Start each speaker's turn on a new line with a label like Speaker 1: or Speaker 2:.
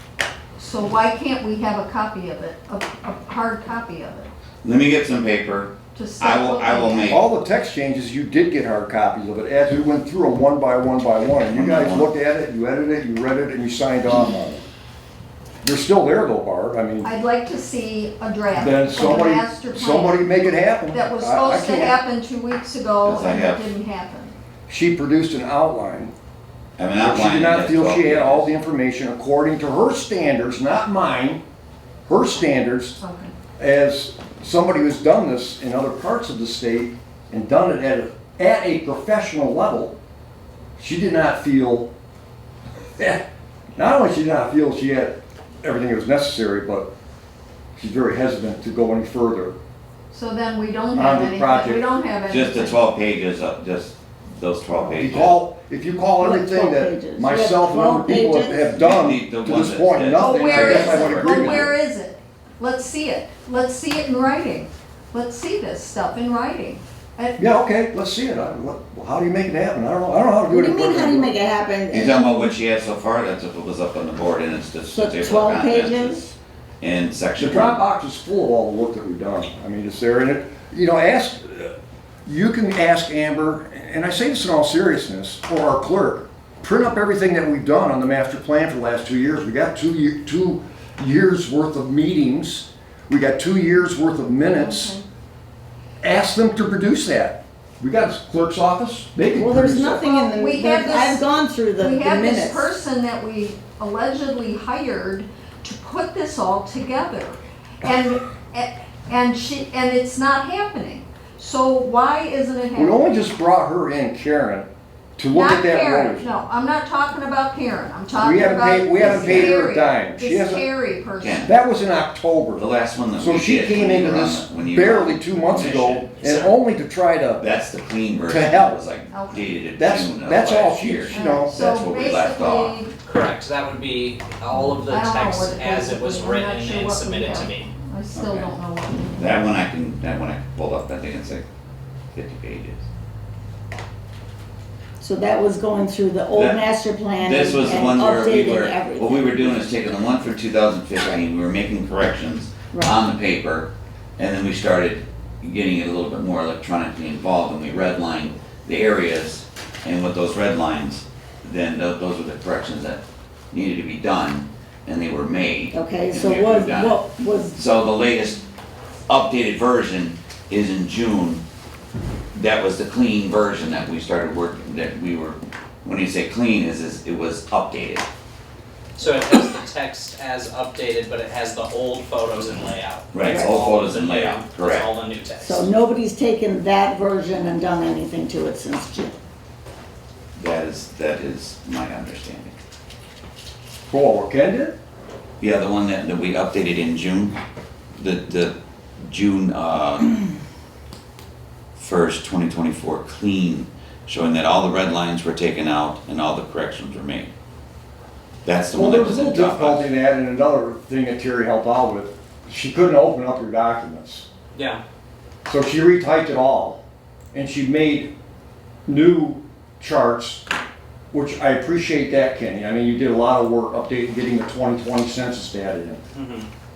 Speaker 1: So why can't we have a copy of it, a, a hard copy of it?
Speaker 2: Let me get some paper.
Speaker 1: to start
Speaker 2: I will, I will
Speaker 1: looking at?
Speaker 2: make,
Speaker 3: All the text changes, you did get hard copies of it, as we went through them one by one by one, and you guys looked at it, you edited it, you read it, and you signed on on it. You're still there though, Barb, I mean,
Speaker 1: I'd like to see a draft
Speaker 3: then
Speaker 1: of the
Speaker 3: somebody,
Speaker 1: master
Speaker 3: somebody
Speaker 1: plan
Speaker 3: make it happen.
Speaker 1: that was
Speaker 3: I- I
Speaker 1: supposed to
Speaker 3: can't.
Speaker 1: happen two weeks ago
Speaker 2: Yes, I
Speaker 1: and
Speaker 2: have.
Speaker 1: it didn't happen.
Speaker 3: She produced an outline,
Speaker 2: I have an
Speaker 3: but
Speaker 2: outline.
Speaker 3: she did
Speaker 2: that's
Speaker 3: not feel she had
Speaker 2: all.
Speaker 3: all the information according to her standards, not mine, her standards
Speaker 1: Okay.
Speaker 3: as somebody who's done this in other parts of the state and done it at a, at a professional level, she did not feel that. Not only she did not feel she had everything that was necessary, but she's very hesitant to go any further.
Speaker 1: So then we don't
Speaker 3: On
Speaker 1: have
Speaker 3: the
Speaker 1: anything,
Speaker 3: project.
Speaker 1: we don't have anything.
Speaker 2: Just the twelve pages of, just those twelve
Speaker 3: If you
Speaker 2: pages.
Speaker 3: call, if you call
Speaker 4: What,
Speaker 3: everything
Speaker 4: 12
Speaker 3: that
Speaker 4: pages?
Speaker 3: myself and other
Speaker 4: You have
Speaker 3: people
Speaker 4: 12
Speaker 3: have
Speaker 4: pages?
Speaker 3: have done
Speaker 2: You need
Speaker 3: to
Speaker 2: the one
Speaker 3: this
Speaker 2: that
Speaker 3: point,
Speaker 2: says-
Speaker 1: But
Speaker 3: nothing, I
Speaker 1: where is
Speaker 3: guess I would
Speaker 1: it?
Speaker 3: agree
Speaker 1: But
Speaker 3: with
Speaker 1: where
Speaker 3: you.
Speaker 1: is it? Let's see it. Let's see it in writing. Let's see this stuff in writing. I-
Speaker 3: Yeah, okay, let's see it. I- what- How do you make it happen? I don't know, I don't know how to do
Speaker 4: What
Speaker 3: it.
Speaker 4: do you
Speaker 3: in
Speaker 4: mean, how do
Speaker 3: person.
Speaker 4: you make it happen?
Speaker 2: You talking about what she had so far? That's if it was up on the board and it's just.
Speaker 4: So
Speaker 2: the table of
Speaker 4: 12
Speaker 2: contents
Speaker 4: pages?
Speaker 2: is In
Speaker 3: The
Speaker 2: section.
Speaker 3: Dropbox is full of all the work that we've done. I mean, it's there, and it, you know, ask, you can ask Amber, and I say this in all seriousness, or our clerk, print up everything that we've done on the master plan for the last two years. We got two, ye- two years worth of meetings, we got two years worth of minutes. Ask them to produce that. We got a clerk's office, they can
Speaker 4: Well, there's
Speaker 3: produce that.
Speaker 4: nothing in the,
Speaker 1: We have
Speaker 4: there's- I've
Speaker 1: this-
Speaker 4: gone through the the
Speaker 1: We have this
Speaker 4: minutes.
Speaker 1: person that we allegedly hired to put this all together. And, and she, and it's not happening. So why isn't it
Speaker 3: We only
Speaker 1: happening?
Speaker 3: just brought her in, Karen, to look
Speaker 1: Not
Speaker 3: at that road.
Speaker 1: Karen, no, I'm not talking about Karen. I'm talking
Speaker 3: haven't
Speaker 1: about
Speaker 3: paid- we haven't
Speaker 1: this
Speaker 3: paid her a
Speaker 1: Terry-
Speaker 3: dime. She
Speaker 1: This
Speaker 3: hasn't-
Speaker 1: Terry person.
Speaker 2: Yeah.
Speaker 3: That was in October.
Speaker 2: The last one that we
Speaker 3: So
Speaker 2: did.
Speaker 3: she came
Speaker 2: when you
Speaker 3: into
Speaker 2: were on
Speaker 3: this
Speaker 2: the- when you were on
Speaker 3: barely
Speaker 2: the
Speaker 3: two months ago,
Speaker 2: commission.
Speaker 3: and
Speaker 2: So
Speaker 3: only to try to,
Speaker 2: That's the clean version.
Speaker 3: To help.
Speaker 2: It was like
Speaker 4: Oh.
Speaker 1: Okay.
Speaker 2: dated to
Speaker 3: That's-
Speaker 2: June of
Speaker 3: that's all
Speaker 2: last
Speaker 3: she-
Speaker 2: year.
Speaker 3: she- You know,
Speaker 1: So
Speaker 2: that's what we left off.
Speaker 1: basically,
Speaker 5: Correct, that would be all of the
Speaker 1: I don't know
Speaker 5: text
Speaker 1: what it
Speaker 5: as
Speaker 1: is.
Speaker 5: it was
Speaker 1: I'm not
Speaker 5: written
Speaker 1: sure
Speaker 5: and
Speaker 1: what we
Speaker 5: submitted to
Speaker 1: have.
Speaker 5: me.
Speaker 1: I still
Speaker 2: Okay.
Speaker 1: don't know what. we did.
Speaker 2: That one I can, that one I can pull up. I think it's like fifty pages.
Speaker 4: So that was going through the old
Speaker 2: That-
Speaker 4: master plan and
Speaker 2: This was the one
Speaker 4: and
Speaker 2: where we were,
Speaker 4: updating everything.
Speaker 2: what we were doing is taking the one for two thousand fifteen, we were making corrections
Speaker 4: Right.
Speaker 2: on the paper, and then we started getting it a little bit more electronically involved, and we redlined the areas, and with those red lines, then tho- those were the corrections that needed to be done, and they were made.
Speaker 4: Okay,
Speaker 2: and
Speaker 4: so
Speaker 2: we
Speaker 4: what,
Speaker 2: approved on it.
Speaker 4: what was,
Speaker 2: So the latest updated version is in June. That was the clean version that we started working, that we were, when you say clean, is, is it was updated.
Speaker 5: So it has the text as updated, but it has the old photos and layout.
Speaker 2: Right,
Speaker 5: That's
Speaker 2: old
Speaker 5: all of
Speaker 2: photos
Speaker 5: the
Speaker 2: and
Speaker 5: new-
Speaker 2: layout,
Speaker 5: that's
Speaker 2: correct.
Speaker 5: all the new text.
Speaker 4: so nobody's taken that version and done anything to it since June.
Speaker 2: That is, that is my understanding.
Speaker 3: oh, Ken did?
Speaker 2: Yeah, the one that, that we updated in June, the, the June, uh, first, twenty twenty-four clean, showing that all the red lines were taken out and all the corrections were made. That's the
Speaker 3: Well,
Speaker 2: one
Speaker 3: there
Speaker 2: that
Speaker 3: was
Speaker 2: was
Speaker 3: a
Speaker 2: in
Speaker 3: little
Speaker 2: Dropbox.
Speaker 3: difficulty in that, and another thing that Terry helped out with, she couldn't open up her documents.
Speaker 5: Yeah,
Speaker 3: So she retyped it all, and she made new charts, which I appreciate that, Kenny. I mean, you did a lot of work updating, getting the twenty twenty census data in.
Speaker 5: mhm.